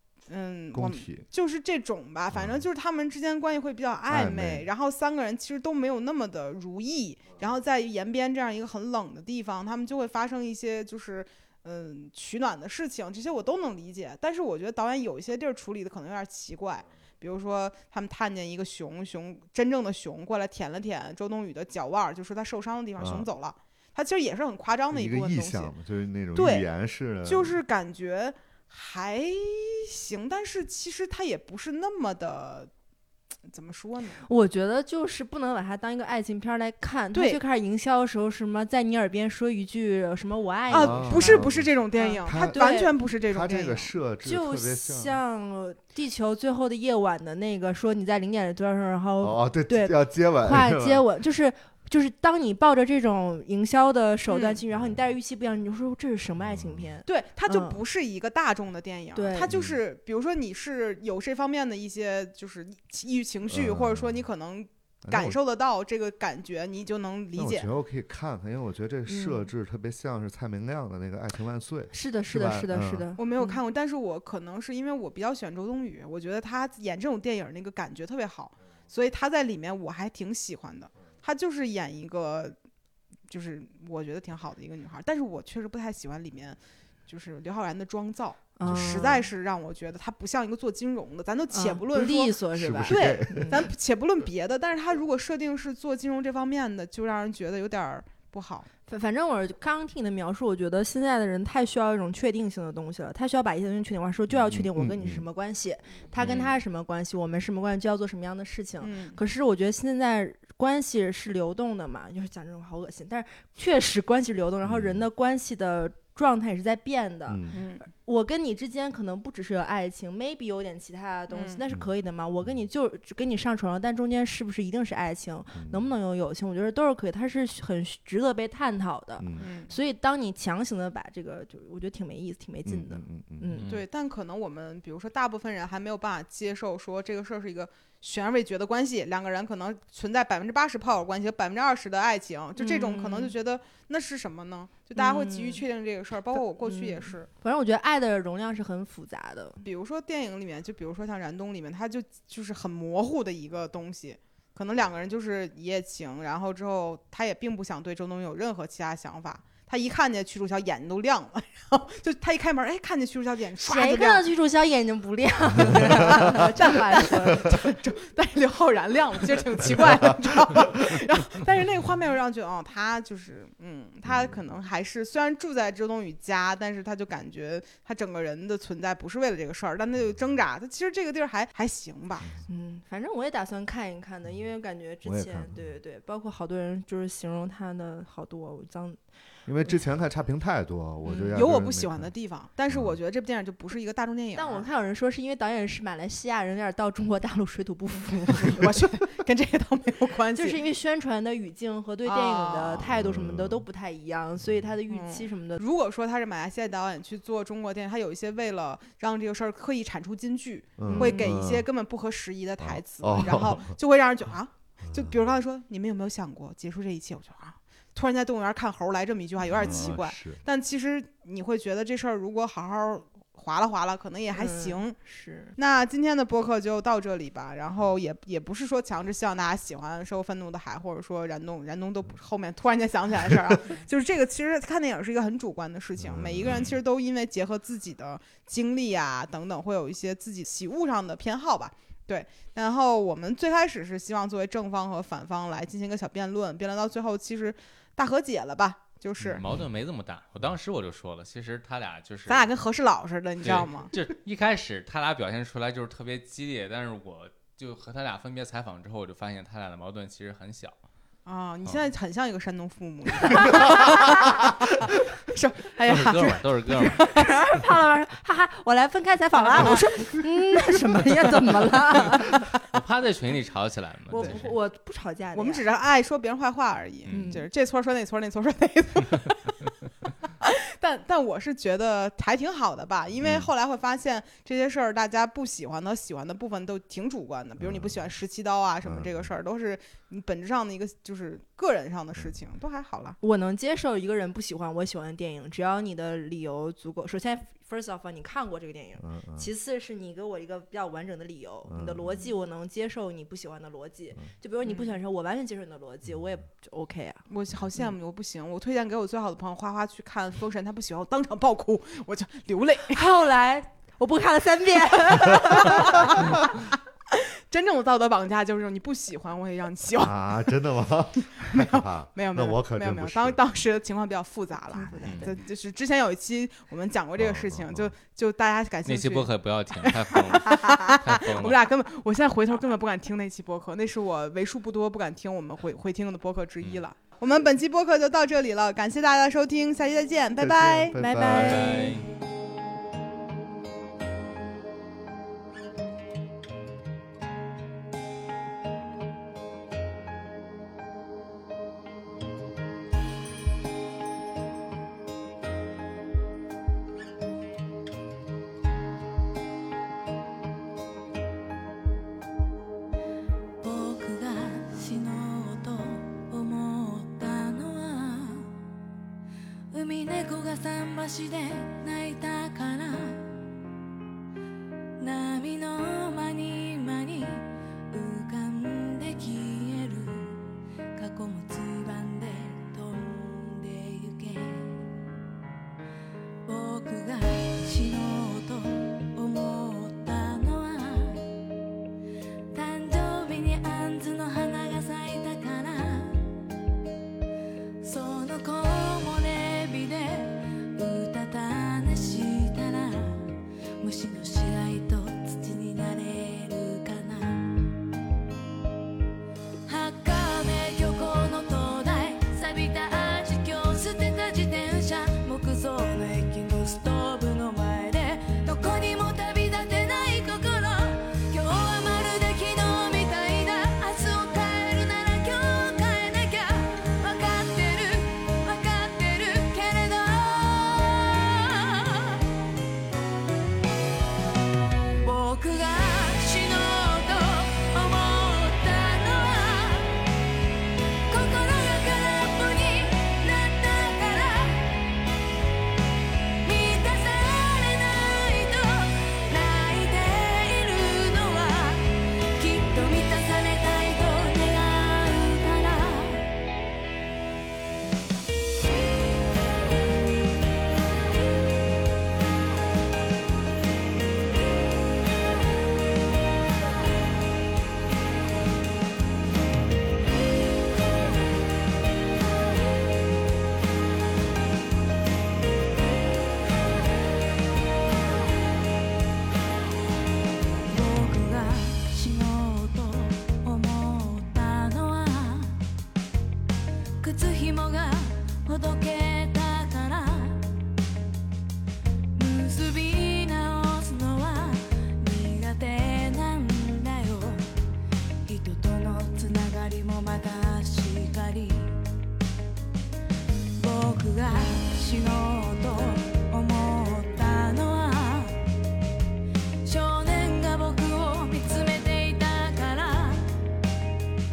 嗯，我工们体，就是这种吧，反正嗯就是他们之间关系会比较暧暧昧嗯然后三个人其实都没有那么的如意，然后在延边这样一个很冷的地方，他们就会发生一些就是嗯取暖的事情，这些我都能理解。但是我觉得导演有一些地儿处理的可能有点奇怪，嗯比如说他们看见一个熊，熊真正的熊过来舔了舔周冬雨的脚腕儿，就说他受伤的地方，啊熊走了。他其实也是很夸张的一部个分意东西，象嘛，就是那种对语言式的，就是感觉还行，但是其实它也不是那么的，怎么说呢？我觉得就是不能把它当一个爱情片儿来看。他对最开始营销的时候，什么在你耳边说一句什么“我爱你”啊，不是不是这种电影，嗯它它完全不是这种它电这影个。设置特就别像《地球最后的夜晚》的那个说你在零点的多少时候，然后哦，对对要接吻，快是吧接吻，就是就是当你抱着这种营销的手段嗯进去，然后你带着预期不一样，你就说这是什么爱情片？对，它就嗯不是一个大众的电影，对它嗯就是，比如说你是有这方面的一些就是抑郁情绪，嗯或者说你可能哎那感我受得到这个感觉，你就能理那我觉解。得我可以看看，因为我觉得这设嗯置特别像是蔡明亮的那个《爱情万岁》。是的，是吧的，是的，嗯是的。我没有嗯看过，但是我可能是因为我比较喜欢周冬雨，我觉得她演这种电影那个感觉特别好，嗯所以她在里面我还挺喜欢的。她就是演一个，就是我觉得挺好的一个女孩，但是我确实不太喜欢里面。就是刘昊然的妆造，嗯实在是让我觉得她不像一个做金融的。咱就且嗯不论说，利索 是吧不？是对，嗯咱且不论别的，但是她如果设定是做金融这方面的，就让人觉得有点儿不好。反反正我刚刚听你的描述，我觉得现在的人太需要一种确定性的东西了，他需要把一些东西确定化，说就要确定我跟你是什么关系，他跟他是什么关系，我们什么关系，就要做什么样的事情。嗯，可是我觉得现在关系是流动的嘛，就是讲这种好恶心，但是确实关系流动，然后人的关系的状态也是在变的。嗯，嗯，我跟你之间可能不只是有爱情，maybe 有点其他的东西嗯，那、是可以的嘛。我跟你就只跟你上床了，但中间是不是一定是爱情，嗯能不能有友情，我觉得都是可以，它是很值得被探讨的。嗯？嗯，嗯所以，当你强行的把这个，就我觉得挺没意思、挺没劲的。嗯嗯嗯嗯，对，但可能我们比如说，大部分人还没有办法接受说这个事儿是一个悬而未决的关系，两个人可能存在百分之八十炮友关系和百分之二十的爱情，就这种可能就嗯觉得那是什么呢？就大家会急于嗯确定这个事儿，包括我过去也嗯是，反正我觉得爱的容量是很复杂的。比如说电影里面，就比如说像《燃冬》里面，它就就是很模糊的一个东西。可能两个人就是一夜情，然后之后他也并不想对周冬雨有任何其他想法。他一看见屈楚萧眼睛都亮了， 然后就他一开门，哎，看见屈楚萧眼唰谁就看亮到了，剧楚萧眼睛 不亮？ 这话说的，但是刘昊然亮了，其实挺奇怪的，你知道吗？ 然后，但是那个画面又让人觉得，哦，他就是，嗯，他可能还是虽然住在周冬雨家，但是他就感觉他整个人的存在不是为了这个事儿，但他就挣扎。他其实这个地儿还还行吧，嗯，反正我也打算看一看的，因为感觉之嗯我也看前看，对对对，包括好多人就是形容他的好多我脏，因为之前看差评太多，我就嗯压有根我儿不没喜欢的看，地方，但是我觉得这部电影就不是一个大众电影。啊但我看有人啊说是因为导演是马来西亚人，有点到中国大陆水土不服，我去，跟这个倒没有关系， 就是因为宣传的语境和对电影的哦态度什么的嗯都不太一样，所以他的预期什么的，如果说他是马来西亚导演去做中国电影，他有一些为了让这个事儿刻意产出金句，嗯会给一些嗯根本不合时宜的台词，哦嗯然后就会让人觉得啊，就比如刚才说，你们有没有想过结束这一切？我觉得啊，突然在动物园看猴来这么一句话有点奇啊怪，是但其实你会觉得这事儿如果好好划拉划拉，可能也还嗯行。是那今天的播客就到这里吧，然后也也不是说强制希望大家喜欢《收愤怒的海》，或者说燃冬燃冬都不后面突然间想起来的事儿啊，就是这个其实看电影是一个很主观的事情，每一个人其实都因为结合自己的经历啊等等，会有一些自己喜恶上的偏好吧。对，然后我们最开始是希望作为正方和反方来进行一个小辩论，辩论到最后其实大和解了吧，就是矛盾没这么大。我当时我就说了，其实他俩就是咱俩跟和事佬似的，你知道吗？就一开始他俩表现出来就是特别激烈，但是我就和他俩分别采访之后，我就发现他俩的矛盾其实很小，啊、你哦现在很像一个山东父 母。说，哎都呀是，哥们儿，都是哥们儿。胖老板说：“哈哈，我来分开采访了。” 我说：“嗯，那什么呀？怎么了？ 我怕在群里吵起来嘛。我就是不，我不吵架的呀。我们只是爱说别人坏话而已，嗯就是这撮儿说那撮儿，那撮儿说那撮儿。 但但我是觉得还挺好的吧，因为嗯后来会发现这些事儿，大家不喜欢的、喜欢的部分都挺主观的，比如你不喜欢十七刀啊什么嗯这个事儿，都是你本质上的一个就是个人上的事情，都还好啦。我能接受一个人不喜欢我喜欢的电影，只要你的理由足够。首先，first of all，你看过这个电影；嗯嗯其次是你给我一个比较完整的理由，嗯你的逻辑我能接受你不喜欢的逻辑。嗯就比如你不喜欢的时候，我完全接受你的逻辑，我也就 OK 啊。我好羡慕你，我不行。我推荐给我最好的朋友花花去看《封神》，他不喜欢，我当场爆哭，我就流泪。后来我不看了三遍， 真正的道德绑架就是你不喜欢我也让你喜欢。啊，真的吗？ 没有 没有没那有，我可没有真没不有，是。当当时的情况比较复杂了。嗯就就是之前有一期我们讲过这个事嗯情，嗯就就大家感兴那期趣。播客不要听，太疯了，太 我疯们了。俩根本，我现在回头根本不敢听那期播客，那是我为数不多不敢听我们回回听的播客之嗯一了。我们本期播客就到这里了，感谢大家的收听，下期再见，拜再见拜。拜拜拜拜。僕が死のうと思ったのは海猫が桟橋で泣いたから波の間に間に浮かんで消える過去もつばんで飛んでゆけ僕が死のうと思ったのは誕生日に杏の花が咲いたからその木漏れ日でうたた寝したら虫の死骸と土になれるかな八日目漁港の灯台錆びたアジ今日捨てた自転車木造の駅のストーブの前でどこにも旅立てない心今日はまるで昨日みたいだ明日を変えるなら今日変えなきゃ分かってる分かってるけれど僕が死のうと思ったのは心が空っぽになったから満たされないと泣いているのはきっと満たされたいと願うから僕が死のうと思ったのは靴ひもがほどけたから結び直すのは苦手なんだよ人とのつながりもまたしかり僕が死のうと思ったのは少年が僕を見つめていたから